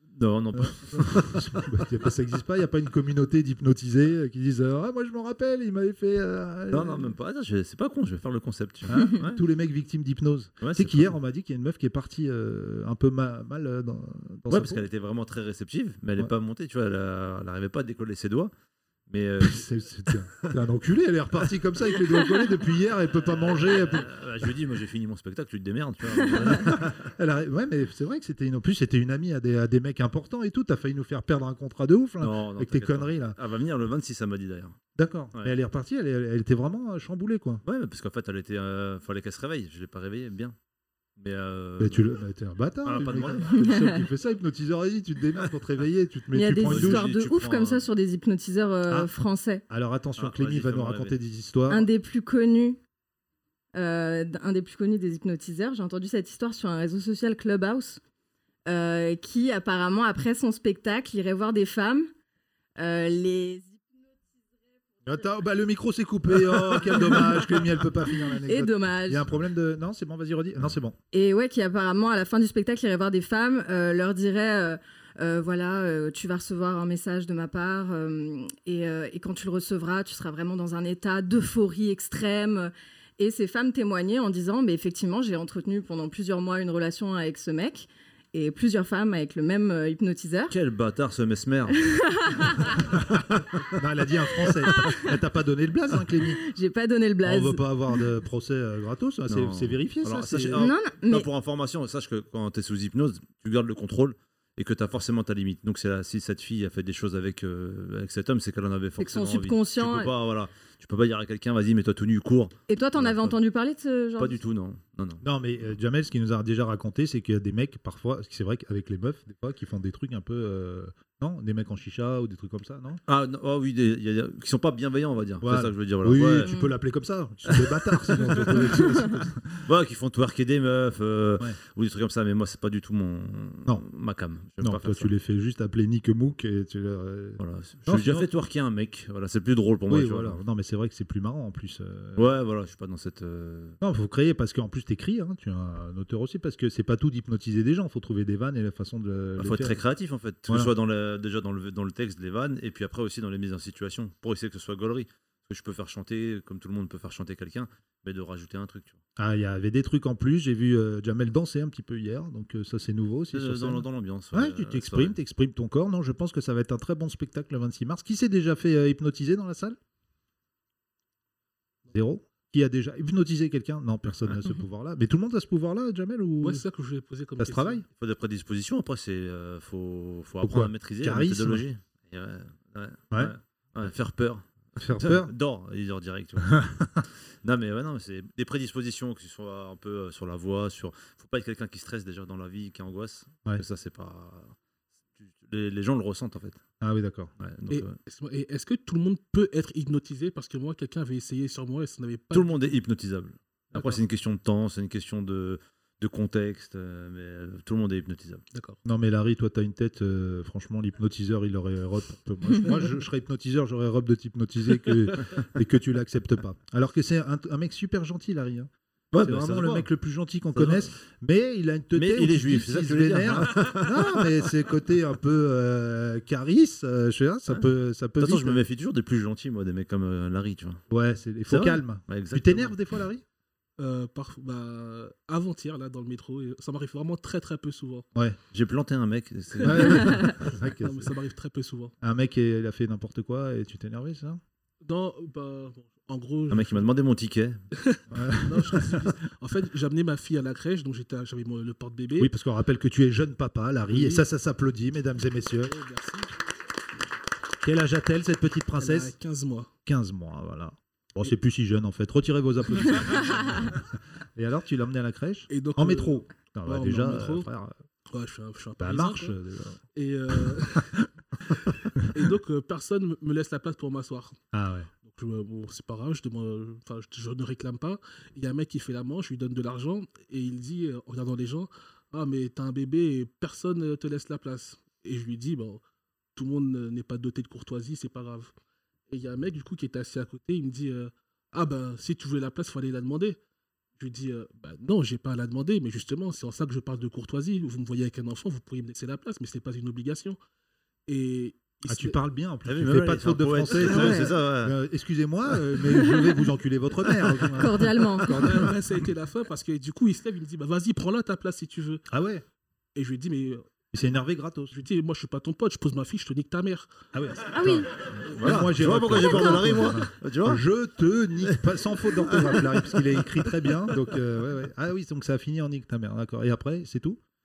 Euh, Non, non, pas. Il y a pas- Ça n'existe pas. Il n'y a pas une communauté d'hypnotisés euh, qui disent euh, Ah, moi, je me rappelle, il m'avait fait. euh, Non, non, même pas. Attends, je- C'est pas con, je vais faire le concept. tu vois. Hein Ouais. Tous les mecs victimes d'hypnose. Tu Ouais, sais c'est qu'hier, pas- on m'a dit qu'il y a une meuf qui est partie euh, un peu ma- mal euh, dans, dans sa Ouais, parce peau. qu'elle était vraiment très réceptive, mais elle n'est Ouais. pas montée, tu vois, elle a- elle n'arrivait pas à décoller ses doigts. Mais euh, C'est c'est- c'est un, c'est un enculé, elle est repartie comme ça avec les doigts collés depuis hier, elle peut pas manger. Elle, peut- euh, je lui ai dit, moi j'ai fini mon spectacle, tu te démerdes, tu vois. elle arrive- Ouais, mais c'est vrai que c'était une. En plus, c'était une amie à des, à des mecs importants et tout. T'as failli nous faire perdre un contrat de ouf là, Non, non, avec tes t'inquiète pas. conneries là. Elle va venir le 26, ça m'a dit d'ailleurs. D'accord. Ouais. Mais elle est repartie, elle, est- elle était vraiment euh, chamboulée quoi. Ouais, bah, mais parce qu'en fait, elle était. euh, fallait qu'elle se réveille, je l'ai pas réveillée bien. Mais. euh, Mais tu le- mais t'es un bâtard. Ah, le pas de mec. moi. T'es le seul qui fait ça, hypnotiseur, vas-y, tu te démerdes pour te réveiller, tu te mets, il y a tu des prends une douche. histoires et de tu ouf prends comme un- ça sur des hypnotiseurs euh, Ah. français. Alors attention, Ah, Clémy vas-y, va nous fais-moi raconter rêver. des histoires. Un des plus connus. euh, d- un des plus connus des hypnotiseurs. J'ai entendu cette histoire sur un réseau social Clubhouse, euh, qui apparemment, après son spectacle, irait voir des femmes. euh, les... Attends, bah, le micro s'est coupé, oh, quel dommage, Clémy, elle peut pas finir Et l'anecdote. dommage. Il y a un problème de. Non, c'est bon, vas-y, redis. Non, c'est bon. Et ouais, qui apparemment, à la fin du spectacle, irait voir des femmes, euh, leur dirait euh, euh, voilà, euh, tu vas recevoir un message de ma part, euh, et, euh, et quand tu le recevras, tu seras vraiment dans un état d'euphorie extrême. Et ces femmes témoignaient en disant mais effectivement, j'ai entretenu pendant plusieurs mois une relation avec ce mec, et plusieurs femmes avec le même euh, hypnotiseur. Quel bâtard ce mesmer Non, elle a dit un français. Elle t'a pas donné le blaze, hein, Clémy. J'ai pas donné le blaze. On veut pas avoir de procès euh, gratos, hein, c'est Non. c'est vérifié Alors, ça. c'est- sachez- Non, non, Non, mais pour information, sache que quand tu es sous hypnose, tu gardes le contrôle et que tu as forcément ta limite. Donc c'est là, si cette fille a fait des choses avec, euh, avec cet homme, c'est qu'elle en avait c'est que son forcément envie. Tu subconscient. peux pas, voilà. Tu peux pas dire à quelqu'un, vas-y, mets-toi tout nu, cours. Et toi, t'en Non, avais pas- entendu parler de ce genre ah, Pas du tout, non. Non, non. Non, mais euh, Jamel, ce qu'il nous a déjà raconté, c'est qu'il y a des mecs, parfois, c'est vrai qu'avec les meufs, des fois, qui font des trucs un peu. euh, non Des mecs en chicha ou des trucs comme ça, non Ah non, oh oui, des- il y a- qui sont pas bienveillants, on va dire. Ouais. C'est ça que je veux dire. Voilà. Oui, Ouais. tu peux l'appeler comme ça. Ils sont des bâtards, sinon. on peut- Ouais, qui font twerker des meufs euh, Ouais. ou des trucs comme ça. Mais moi, c'est pas du tout mon Non. ma cam. J'aime Non, pas toi, faire tu ça. les fais juste appeler Nick Mook et tu leur. euh, Voilà. Non, J'ai déjà sinon- fait twerker un mec. Voilà, c'est plus drôle pour moi. Oui, tu vois. voilà. Non, mais c'est vrai que c'est plus marrant en plus. euh. Ouais, voilà, je suis pas dans cette. euh, Non, faut créer parce qu'en plus t'écris, hein, tu es un auteur aussi parce que c'est pas tout d'hypnotiser des gens, faut trouver des vannes et la façon de. Il les Bah, faut être faire. très créatif en fait, que Euh, Voilà. ce soit dans la- déjà dans le, dans le texte, les vannes, et puis après aussi dans les mises en situation, pour essayer que ce soit gaulerie. Parce que je peux faire chanter, comme tout le monde peut faire chanter quelqu'un, mais de rajouter un truc. Tu vois. Ah, il y avait des trucs en plus. J'ai vu euh, Jamel danser un petit peu hier, donc euh, ça c'est nouveau aussi. C'est sur dans, scène. dans l'ambiance. Ouais, ouais, tu euh, t'exprimes, t'exprimes ton corps. Non, je pense que ça va être un très bon spectacle le 26 mars. Qui s'est déjà fait euh, hypnotiser dans la salle Zéro. Qui a déjà hypnotisé quelqu'un Non, personne n'a ce pouvoir-là. Mais tout le monde a ce pouvoir-là, Jamel ou Ouais, c'est ça que je voulais poser comme ça se question. travaille Faut des prédispositions, après, c'est euh, faut, faut Pourquoi apprendre à maîtriser la Charisme. méthodologie. Et ouais, ouais, Ouais. ouais, ouais, faire peur. Faire peur Dors, il dort direct. tu vois. non, mais ouais, non, mais c'est des prédispositions, que ce soit un peu euh, sur la voix, sur. Faut pas être quelqu'un qui stresse déjà dans la vie, qui angoisse. Ouais. Parce que Ça, c'est pas. tu- Les, les gens le ressentent en fait. Ah oui, d'accord. Ouais, donc, Et, euh, excuse-moi, et est-ce que tout le monde peut être hypnotisé Parce que moi, quelqu'un avait essayé sur moi et ça n'avait pas. tout le monde est hypnotisable. Après, D'accord. c'est une question de temps, c'est une question de, de contexte, euh, mais euh, tout le monde est hypnotisable. D'accord. Non mais Larry, toi t'as une tête, euh, franchement l'hypnotiseur il aurait robe. Moi, je- moi, je, je serais hypnotiseur, j'aurais robe de t'hypnotiser que, et que tu l'acceptes pas. Alors que c'est un, un mec super gentil Larry. hein. c'est bah, ça vraiment se le voit. mec le plus gentil qu'on Ça se connaisse, mais il a une tête. Mais il est juif, c'est ça que tu veux dire non mais c'est côté un peu euh, charis, euh, je sais pas, ça Ouais. peut, ça peut. De toute façon, vite. hein. je me méfie toujours des plus gentils, moi, des mecs comme euh, Larry, tu vois. Ouais, c'est il C'est faut vrai. calme. Ouais, Tu exactement. t'énerves des fois Larry Euh, par- bah, Avant-hier, là, dans le métro, et ça m'arrive vraiment très très peu souvent. J'ai planté un mec. c'est- Ouais, ouais. C'est vrai que Non, mais c'est- ça m'arrive très peu souvent. Un mec il a fait n'importe quoi et tu t'es énervé, c'est ça Non, bah, bon, en gros, Un mec qui m'a demandé mon ticket. non, je serais stupide. en fait, j'ai amené ma fille à la crèche, donc j'étais, à- j'avais mon- le porte-bébé. Oui, parce qu'on rappelle que tu es jeune papa, Larry, Oui. et ça, ça s'applaudit, mesdames et messieurs. Ouais, merci. Quel âge a-t-elle, cette petite Elle a princesse 15 mois. 15 mois, voilà. Bon, c'est plus si jeune, en fait. Retirez vos applaudissements. et alors, tu l'as emmenée à la crèche Et donc, En euh, métro Non, bah, ouais, déjà, en métro. euh, frère, ouais, je suis un, je suis un bah, Parisien, marche. quoi. euh, déjà. Et, euh, et donc, euh, personne me- me laisse la place pour m'asseoir. Ah ouais. Donc, je me- bon, c'est pas grave, je, demande, enfin, je, je ne réclame pas. Il y a un mec qui fait la manche, je lui donne de l'argent et il dit, euh, en regardant les gens, Ah, mais t'as un bébé et personne ne te laisse la place. Et je lui dis, bon, tout le monde euh, n'est pas doté de courtoisie, c'est pas grave. Et il y a un mec, du coup, qui était assis à côté, il me dit, euh, Ah, ben, si tu voulais la place, fallait la demander. Je lui dis, euh, bah non, j'ai pas à la demander, mais justement, c'est en ça que je parle de courtoisie. Vous me voyez avec un enfant, vous pourriez me laisser la place, mais c'est pas une obligation. Et il Ah, se- tu parles bien, en plus. T'as vu, Tu mais fais ouais, pas de c'est un faute de poète. Ah français. Ouais, Ouais. C'est ça, ouais. Euh, Excusez-moi, euh, mais je vais vous enculer votre mère. Cordialement. Ouais, ouais, ça a été la fin parce que du coup, il se lève, il me dit bah, Vas-y, prends-la ta place si tu veux. Ah ouais Et je lui dis Mais euh, Il s'est énervé gratos. je lui dis, moi, je suis pas ton pote, je pose ma fille, je te nique ta mère. Ah ouais. Ah oui, Voilà. Moi, j'ai tu vois pourquoi j'ai peur de Larry, moi Tu vois Je te nique pas sans faute d'orthographe, Larry, parce qu'il a écrit très bien. Donc, euh, ouais, ouais. Ah oui, donc ça a fini en nique ta mère, d'accord. Et après, c'est tout